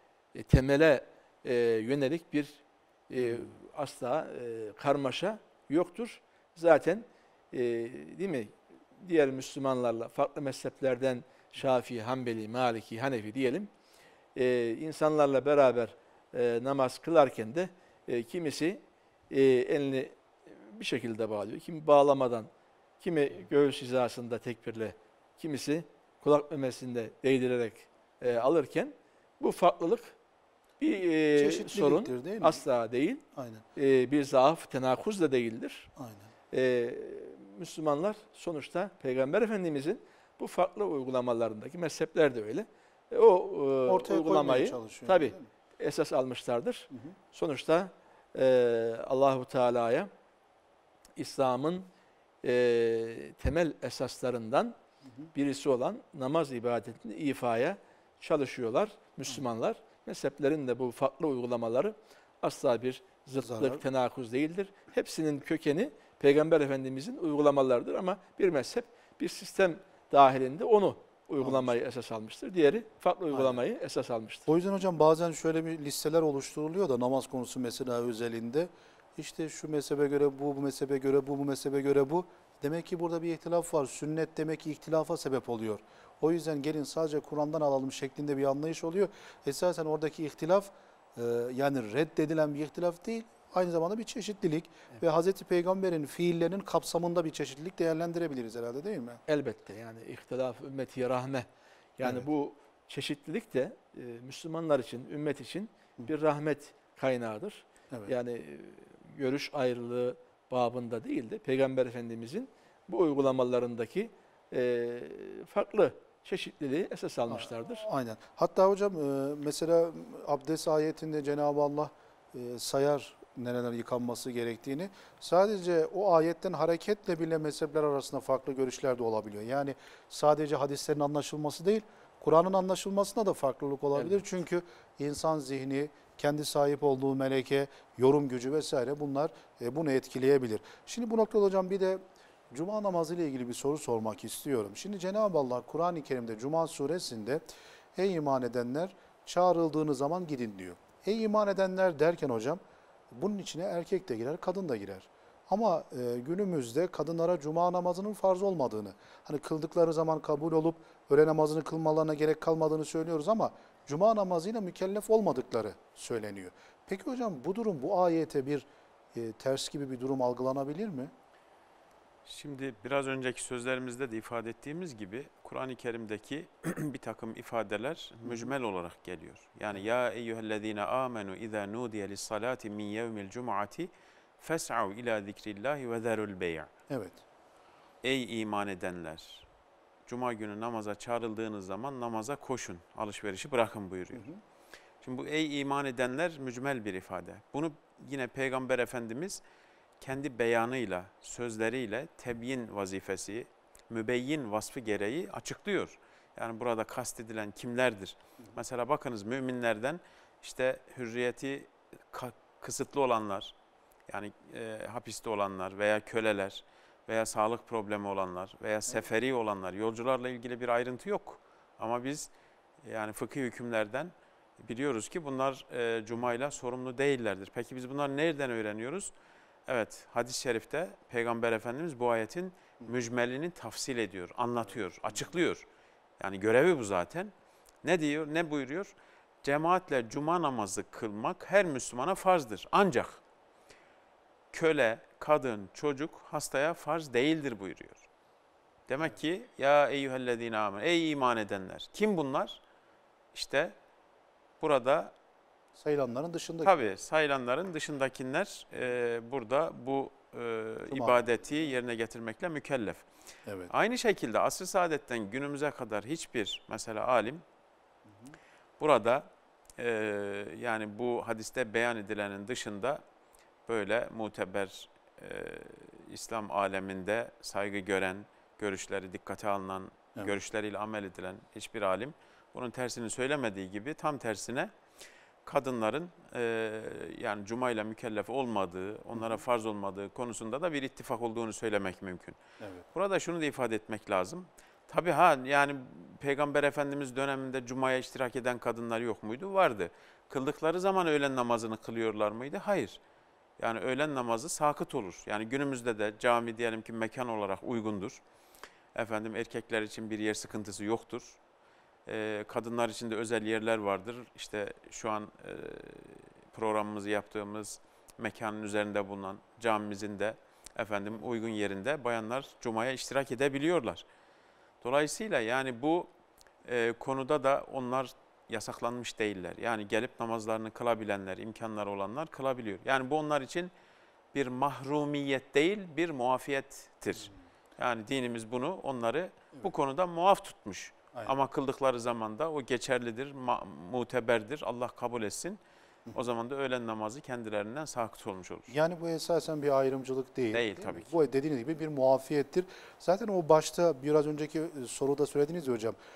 e, temele e, yönelik bir e, asla e, karmaşa yoktur. Zaten e, değil mi? Diğer Müslümanlarla farklı mezheplerden Şafii, Hanbeli, Maliki, Hanefi diyelim. E, insanlarla beraber e, namaz kılarken de e, kimisi e, elini bir şekilde bağlıyor. Kimi bağlamadan, kimi göğüs hizasında tekbirle, kimisi kulak memesinde değdirerek e, alırken bu farklılık bir e, sorun değil mi? asla değil. Aynen. E, bir zaaf, tenakuz da değildir. Aynen. E, Müslümanlar sonuçta Peygamber Efendimizin bu farklı uygulamalarındaki mezhepler de öyle. E, o e, Ortaya uygulamayı mi? esas almışlardır. Hı hı. Sonuçta e, Allahu Teala'ya İslam'ın e, temel esaslarından birisi olan namaz ibadetini ifaya çalışıyorlar Müslümanlar. Mezheplerin de bu farklı uygulamaları asla bir zıtlık, Zarar. tenakuz değildir. Hepsinin kökeni Peygamber Efendimizin uygulamalarıdır ama bir mezhep bir sistem dahilinde onu uygulamayı esas almıştır. Diğeri farklı uygulamayı esas almıştır. O yüzden hocam bazen şöyle bir listeler oluşturuluyor da namaz konusu mesela özelinde. İşte şu mezhebe göre bu, bu mezhebe göre bu, bu mezhebe göre bu. Demek ki burada bir ihtilaf var. Sünnet demek ki ihtilafa sebep oluyor. O yüzden gelin sadece Kur'an'dan alalım şeklinde bir anlayış oluyor. Esasen oradaki ihtilaf e, yani reddedilen bir ihtilaf değil. Aynı zamanda bir çeşitlilik ve Hazreti Peygamber'in fiillerinin kapsamında bir çeşitlilik değerlendirebiliriz herhalde değil mi? Elbette yani ihtilaf ümmeti rahme. Yani Evet. bu çeşitlilik de e, Müslümanlar için, ümmet için bir rahmet kaynağıdır. Evet. Yani e, görüş ayrılığı babında değil de Peygamber Efendimizin bu uygulamalarındaki e, farklı çeşitliliği esas almışlardır. Aynen. Hatta hocam e, mesela abdest ayetinde Cenab-ı Allah e, sayar nereler yıkanması gerektiğini. Sadece o ayetten hareketle bile mezhepler arasında farklı görüşler de olabiliyor. Yani sadece hadislerin anlaşılması değil, Kur'an'ın anlaşılmasında da farklılık olabilir. Evet. Çünkü insan zihni, kendi sahip olduğu meleke, yorum gücü vesaire bunlar e, bunu etkileyebilir. Şimdi bu noktada hocam bir de Cuma namazı ile ilgili bir soru sormak istiyorum. Şimdi Cenab-ı Allah Kur'an-ı Kerim'de Cuma suresinde ey iman edenler çağrıldığınız zaman gidin diyor. Ey iman edenler derken hocam bunun içine erkek de girer, kadın da girer. Ama e, günümüzde kadınlara cuma namazının farz olmadığını, hani kıldıkları zaman kabul olup öğle namazını kılmalarına gerek kalmadığını söylüyoruz ama cuma namazıyla mükellef olmadıkları söyleniyor. Peki hocam bu durum bu ayete bir e, ters gibi bir durum algılanabilir mi? Şimdi biraz önceki sözlerimizde de ifade ettiğimiz gibi Kur'an-ı Kerim'deki bir takım ifadeler mücmel olarak geliyor. Yani ya eyyühellezine amenu iza nudiye lis-salati min yevmil cum'ati fes'au ila zikrillahi ve zerul bey'. Evet. Ey iman edenler! Cuma günü namaza çağrıldığınız zaman namaza koşun, alışverişi bırakın buyuruyor. Şimdi bu ey iman edenler mücmel bir ifade. Bunu yine Peygamber Efendimiz kendi beyanıyla, sözleriyle tebyin vazifesi, mübeyyin vasfı gereği açıklıyor. Yani burada kastedilen kimlerdir? Mesela bakınız müminlerden işte hürriyeti kısıtlı olanlar, yani e, hapiste olanlar veya köleler veya sağlık problemi olanlar veya seferi olanlar, yolcularla ilgili bir ayrıntı yok. Ama biz yani fıkıh hükümlerden biliyoruz ki bunlar e, cumayla sorumlu değillerdir. Peki biz bunları nereden öğreniyoruz? Evet, hadis-i şerifte Peygamber Efendimiz bu ayetin mücmelini tafsil ediyor, anlatıyor, açıklıyor. Yani görevi bu zaten. Ne diyor, ne buyuruyor? Cemaatle cuma namazı kılmak her Müslümana farzdır. Ancak köle, kadın, çocuk hastaya farz değildir buyuruyor. Demek ki ya eyyühellezine amen. Ey iman edenler. Kim bunlar? İşte burada Sayılanların dışındaki. tabi sayılanların dışındakiler e, burada bu e, ibadeti yerine getirmekle mükellef. Evet. Aynı şekilde asr-ı saadetten günümüze kadar hiçbir mesela alim burada e, yani bu hadiste beyan edilenin dışında böyle muteber e, İslam aleminde saygı gören, görüşleri dikkate alınan, Evet. görüşleriyle amel edilen hiçbir alim bunun tersini söylemediği gibi tam tersine kadınların e, yani cuma ile mükellef olmadığı, onlara farz olmadığı konusunda da bir ittifak olduğunu söylemek mümkün. Evet. Burada şunu da ifade etmek lazım. Tabii ha yani Peygamber Efendimiz döneminde Cuma'ya iştirak eden kadınlar yok muydu? Vardı. Kıldıkları zaman öğlen namazını kılıyorlar mıydı? Hayır. Yani öğlen namazı sakıt olur. Yani günümüzde de cami diyelim ki mekan olarak uygundur. Efendim erkekler için bir yer sıkıntısı yoktur. Ee, kadınlar için de özel yerler vardır. İşte şu an e, programımızı yaptığımız mekanın üzerinde bulunan camimizin de efendim uygun yerinde bayanlar cumaya iştirak edebiliyorlar. Dolayısıyla yani bu e, konuda da onlar yasaklanmış değiller. Yani gelip namazlarını kılabilenler, imkanları olanlar kılabiliyor. Yani bu onlar için bir mahrumiyet değil, bir muafiyettir. Yani dinimiz bunu onları bu konuda muaf tutmuş. Aynen. Ama kıldıkları zaman da o geçerlidir, muteberdir. Allah kabul etsin. O zaman da öğlen namazı kendilerinden sakıt olmuş olur. Yani bu esasen bir ayrımcılık değil. Değil, mi? tabii ki. Bu dediğiniz gibi bir muafiyettir. Zaten o başta biraz önceki e, soruda söylediniz ya hocam.